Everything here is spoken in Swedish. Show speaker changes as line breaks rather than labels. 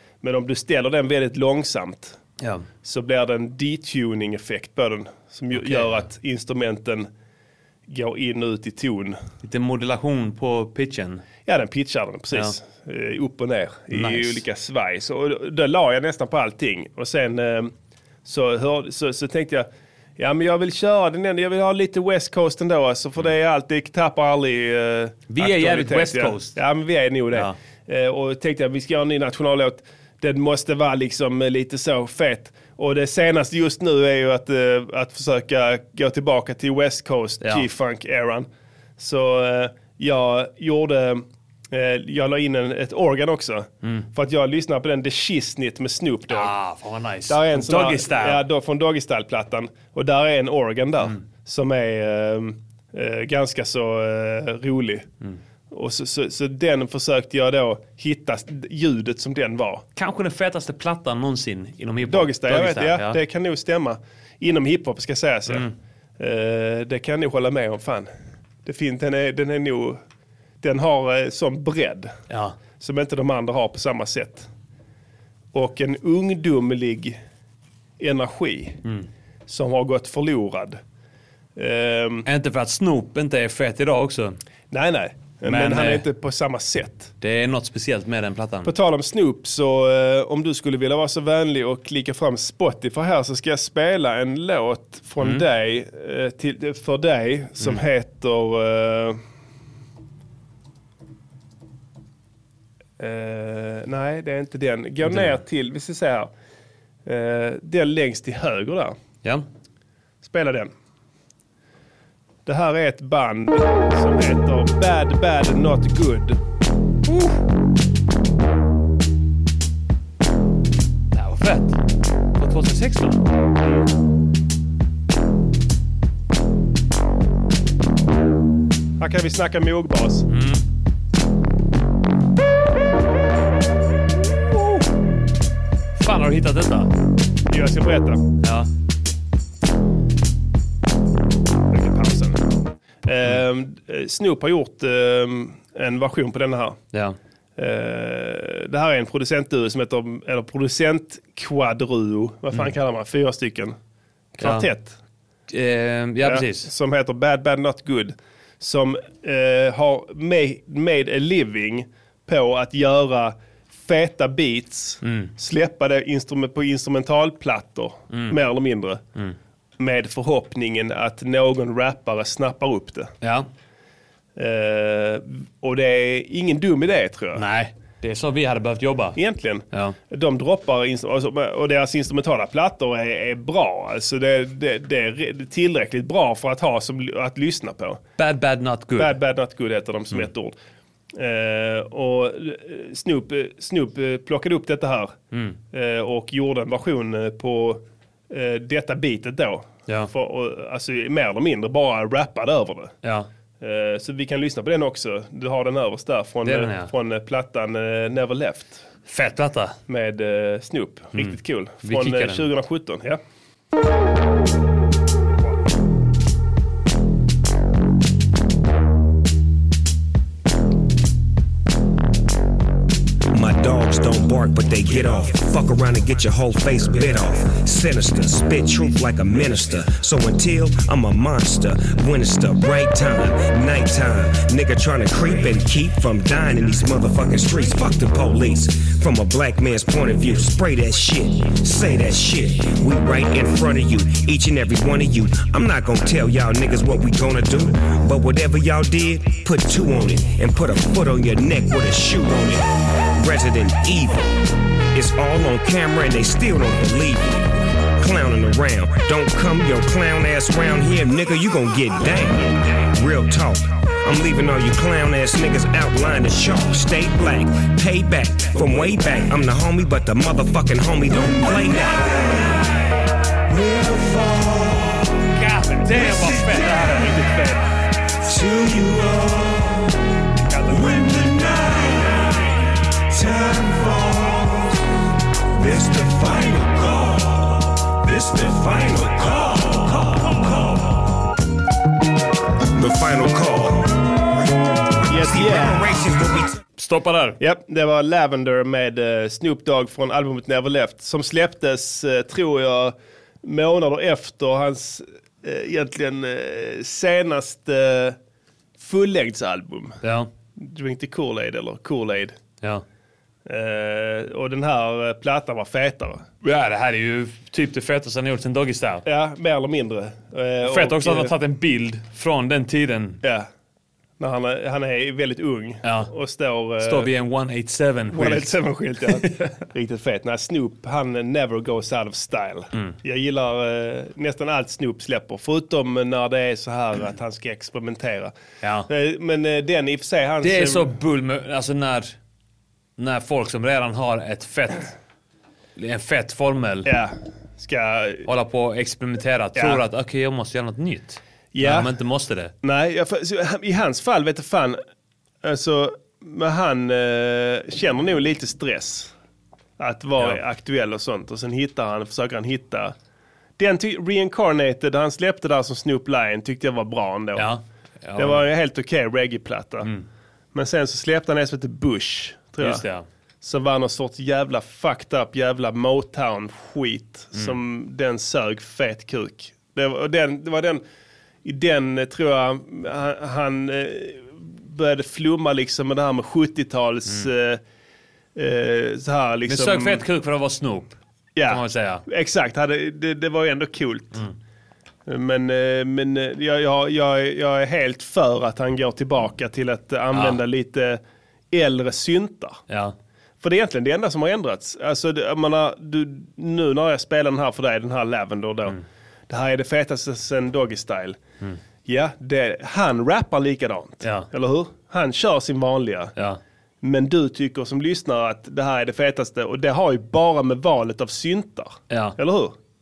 Men om du ställer den väldigt långsamt
Ja.
så blir det en detuning-effekt på den som ju- gör att instrumenten går in och ut i ton.
Lite modulation på pitchen.
Ja, den pitchar den precis. Eh, Upp och ner i
Nice.
olika svaj. Så och då- då la jag nästan på allting. Och sen eh, så, hör, så, så tänkte jag, ja men jag vill köra den ändå. Jag vill ha lite West Coast ändå alltså, för det är alltid, tappar aldrig eh,
Vi är jävligt
aktualitet,
West
ja.
Coast.
Ja, men vi är nog det. Eh, och tänkte jag, vi ska göra en ny nationallåt. Den måste vara liksom eh, lite så fet. Och det senaste just nu är ju att, eh, att försöka gå tillbaka till West Coast
Ja.
G-funk-eran. Så eh, jag gjorde Eh, jag la in en, ett organ också. För att jag lyssnar på den The Shiznit med Snoop Dogg.
Ah, fan vad nice.
Där är en sån här-
Doggy style.
Ja, då, från Doggy Style-plattan. Och där är en organ där. Som är ehm, eh, ganska så eh, rolig. Och så, så, så den försökte jag då hitta s- ljudet som den var.
Kanske den fetaste plattan någonsin inom hiphop.
Doggy Style, jag
Doggy
vet
Style,
ja, Det kan nog stämma. Inom hiphop ska sägas ja.
Mm.
Eh, det kan jag nog hålla med om fan. Det fin, den, är, den är nog, den har eh, sån bredd. Som inte de andra har på samma sätt. Och en ungdomlig energi
Mm.
som har gått förlorad. Ehm,
inte för att Snoop inte är fet idag också.
Nej, nej. Men,
Men,
han är
eh,
inte på samma sätt.
Det är något speciellt med den plattan.
På tal om Snoop, så eh, om du skulle vilja vara så vänlig och klicka fram Spotify här så ska jag spela en låt från
Mm.
dig, eh, till, för dig som
Mm.
heter... Eh, eh, nej, det är inte den. Gå
Inte
ner
den.
till, vi ska se här. Eh, den längst till höger där.
Ja.
Spela den. Det här är ett band som heter Bad Bad Not Good.
Det här var fett. Från 2016.
Här kan vi snacka mogbas.
Fan har du hittat detta?
Jag ska berätta.
Ja.
pausen. Ehm, eh, Snoop har gjort ehm, en version på den här.
Ja.
Eh, det här är en producentduo som heter, eller producentkvadruo, vad fan
Mm.
kallar man, fyra stycken. Kvartett.
Ja, Ehm, ja precis.
Eh, Som heter Bad Bad Not Good. Som eh, har made, made a living på att göra feta beats,
Mm.
släppa det instrument- på instrumentalplattor,
Mm.
mer eller mindre. Med förhoppningen att någon rappare snappar upp det.
Ja.
Eh, och det är ingen dum idé tror jag.
Nej, det är så vi hade behövt jobba.
Egentligen.
Ja.
De droppar instru- alltså, och deras instrumentala plattor är, är bra. Alltså det, det, det är re- tillräckligt bra för att ha som, att lyssna på.
Bad Bad Not Good.
Bad Bad Not Good heter de som
Mm.
ett ord. Eh, och eh, Snoop, eh, Snoop eh, plockade upp detta här
Mm.
eh, och gjorde en version eh, på eh, detta bitet då.
Ja.
För, och, alltså mer eller mindre bara rappade över det.
Ja.
Eh, Så vi kan lyssna på den också. Du har den överst där från,
Det är den,
eh,
ja.
från eh, plattan eh, Never Left.
Fett platta.
Med eh, Snoop.
Mm.
Riktigt cool.
Vi
Från
kickar
eh,
den.
2017. Ja.
My dogs don't bark, but they get off. Fuck around and get your whole face bit off. Sinister, spit truth like a minister. So until I'm a monster, winter, right time, nighttime. Nigga tryna creep and keep from dying in these motherfucking streets. Fuck the police. From a black man's point of view, spray that shit, say that shit. We right in front of you, each and every one of you. I'm not gonna tell y'all niggas what we gonna do, but whatever y'all did, put two on it and put a foot on your neck with a shoe on it. Resident Evil. It's all on camera and they still don't believe it. Clowning around. Don't come your clown ass round here, nigga. You gon' get down. Real talk. I'm leaving all you clown ass niggas outlined and sharp. Stay black, pay back from way back. I'm the homie, but the motherfucking homie don't play that. We'll fall.
God damn vad fett det här är. Riktigt fett.
To you all. When the night time falls, this the final call. This the final call. call, call. The final call.
Yes, yeah.
Stoppa där.
Ja, det var Lavender med eh, Snoop Dogg från albumet Never Left. Som släpptes, eh, tror jag, månader efter hans eh, egentligen eh, senaste eh, fullängdsalbum.
Ja.
Drink the Kool-Aid eller Kool-Aid.
Ja.
Eh, och den här eh, plattan var fetare.
Ja, det här är ju typ det fetaste han gjort sen Doggy Style.
Ja, mer eller mindre. Eh,
Fett
och,
också att han
eh,
har tagit en bild från den tiden.
Ja. När han är, han är väldigt ung och står... eh,
Står vid en 187-skylt.
187-skylt, ja. Riktigt fet. Nej, Snoop, han eh, never goes out of style.
Mm.
Jag gillar eh, nästan allt Snoop släpper, förutom när det är så här att han ska experimentera. Eh, men eh, den i och för sig, hans...
Det är
eh,
så bull med, alltså när, när folk som redan har ett fett, en fett formel
ska
hålla på och experimentera.
Ja.
Tror att okej jag måste göra något nytt.
Ja.
När man inte måste det.
Nej, jag, för- så, i hans fall vet jag fan. Alltså, men han eh, känner nog lite stress. Att vara aktuell och sånt. Och sen hittar han, försöker han hitta. Den ty- Reincarnated han släppte där som Snoop Lion tyckte jag var bra ändå.
Ja. Mm.
Det var en helt okej reggae-platta. Men sen så släppte han en som heter Bush. Tror
Just det,
jag.
ja.
Som var någon sorts jävla fucked up jävla Motown-skit.
Mm.
Som den sög fet kuk. Det var, och den, det var den, i den eh, tror jag han, han eh, började flumma liksom med det här med 70-tals... Eh, eh, så här
Mm. Men
liksom.
sök fett kuk för att vara Snoop.
Ja.
Kan man väl säga. Mm.
Exakt, hade, det, det var ju ändå coolt. Men, eh, men eh, jag, jag, jag, jag är helt för att han går tillbaka till att eh, använda lite äldre syntar. För det är egentligen det enda som har ändrats. Alltså, det- jag menar, du, nu när jag spelar den här för dig, den här Lavender då.
Mm.
Det här är det fetaste sen Doggy Style. Ja, det, han rappar likadant. Eller hur? Han kör sin vanliga. Men du tycker som lyssnare att det här är det fetaste och det har ju bara med valet av syntar.
Ja.
Eller hur?